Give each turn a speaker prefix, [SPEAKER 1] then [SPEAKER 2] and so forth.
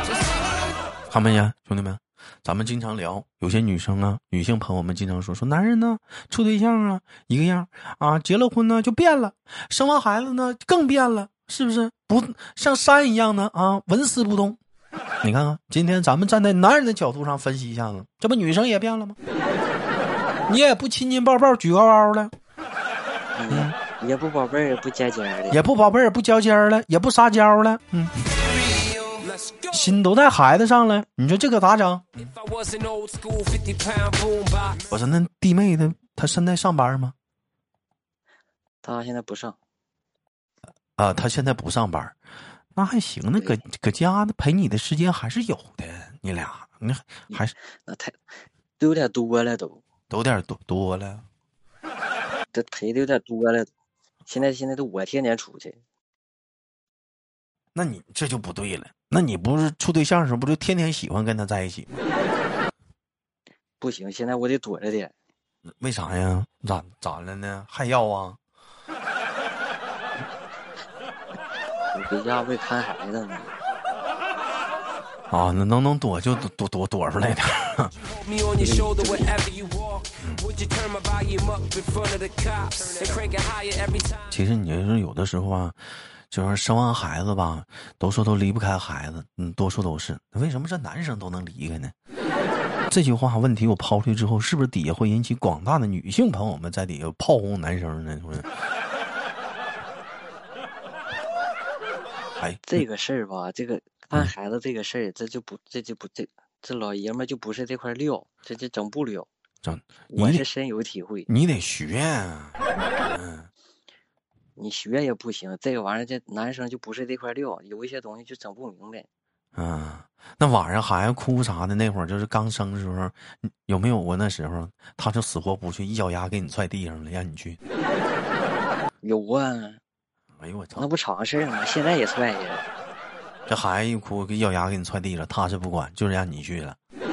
[SPEAKER 1] 看没见，兄弟们，咱们经常聊，有些女生啊，女性朋友们经常说说，男人呢处对象啊一个样啊，结了婚呢就变了，生完孩子呢更变了，是不是？不像山一样呢啊，纹丝不动。你看看，今天咱们站在男人的角度上分析一下子，这不女生也变了吗？你也不亲亲抱抱举高高了，
[SPEAKER 2] 嗯，也不宝贝儿，也不尖尖儿的，
[SPEAKER 1] 也不宝贝儿，也不交尖儿了，也不撒娇了，嗯，
[SPEAKER 3] Let's go.
[SPEAKER 1] 心都在孩子上了。你说这可咋整？
[SPEAKER 3] If I was an old school 50 pound boombox,
[SPEAKER 1] 我说那弟妹她她现在上班吗？
[SPEAKER 2] 他现在不上，
[SPEAKER 1] 啊，她现在不上班，那还行，那搁搁家陪你的时间还是有的。你俩，你还还是
[SPEAKER 2] 那太都有点多了都，
[SPEAKER 1] 都有点多多了。
[SPEAKER 2] 这陪的有点多了都。现在现在都我天天出去，
[SPEAKER 1] 那你这就不对了。那你不是处对象的时候，不就天天喜欢跟他在一起吗？
[SPEAKER 2] 不行，现在我得躲着点。
[SPEAKER 1] 为啥呀？咋咋了呢？还要啊？
[SPEAKER 2] 我回家为看孩子呢，
[SPEAKER 1] 啊，那能能躲就躲躲躲躲出来点儿。
[SPEAKER 3] hold me on your shoulder wherever you walk. Would you turn my volume up in front of the cops and crank it higher every time?
[SPEAKER 1] 其实你就是有的时候啊，就是生完孩子吧，都说都离不开孩子，嗯，多数都是。为什么这男生都能离开呢？这句话问题我抛出去之后，是不是底下会引起广大的女性朋友们在底下炮轰男生呢？是 不是？哎，
[SPEAKER 2] 这个事儿吧，这
[SPEAKER 1] 嗯
[SPEAKER 2] 个看孩子这个事儿，这就不这就不这这老爷们儿就不是这块料，这这整不了。
[SPEAKER 1] 整
[SPEAKER 2] 我
[SPEAKER 1] 你
[SPEAKER 2] 是
[SPEAKER 1] 得
[SPEAKER 2] 深有体会，
[SPEAKER 1] 你得学啊，
[SPEAKER 2] 你学也不行，这个玩意儿这男生就不是这块料，有一些东西就整不明白。
[SPEAKER 1] 啊，那晚上孩子哭啥的，那会儿就是刚生的时候，你有没有过那时候，他就死活不去，一脚丫给你踹地上了，让你去。
[SPEAKER 2] 有啊，
[SPEAKER 1] 哎呦我操
[SPEAKER 2] 那！不常事儿吗？现在也踹呀，
[SPEAKER 1] 这孩子一哭，给一脚丫给你踹地上，他是不管，就是让你去了，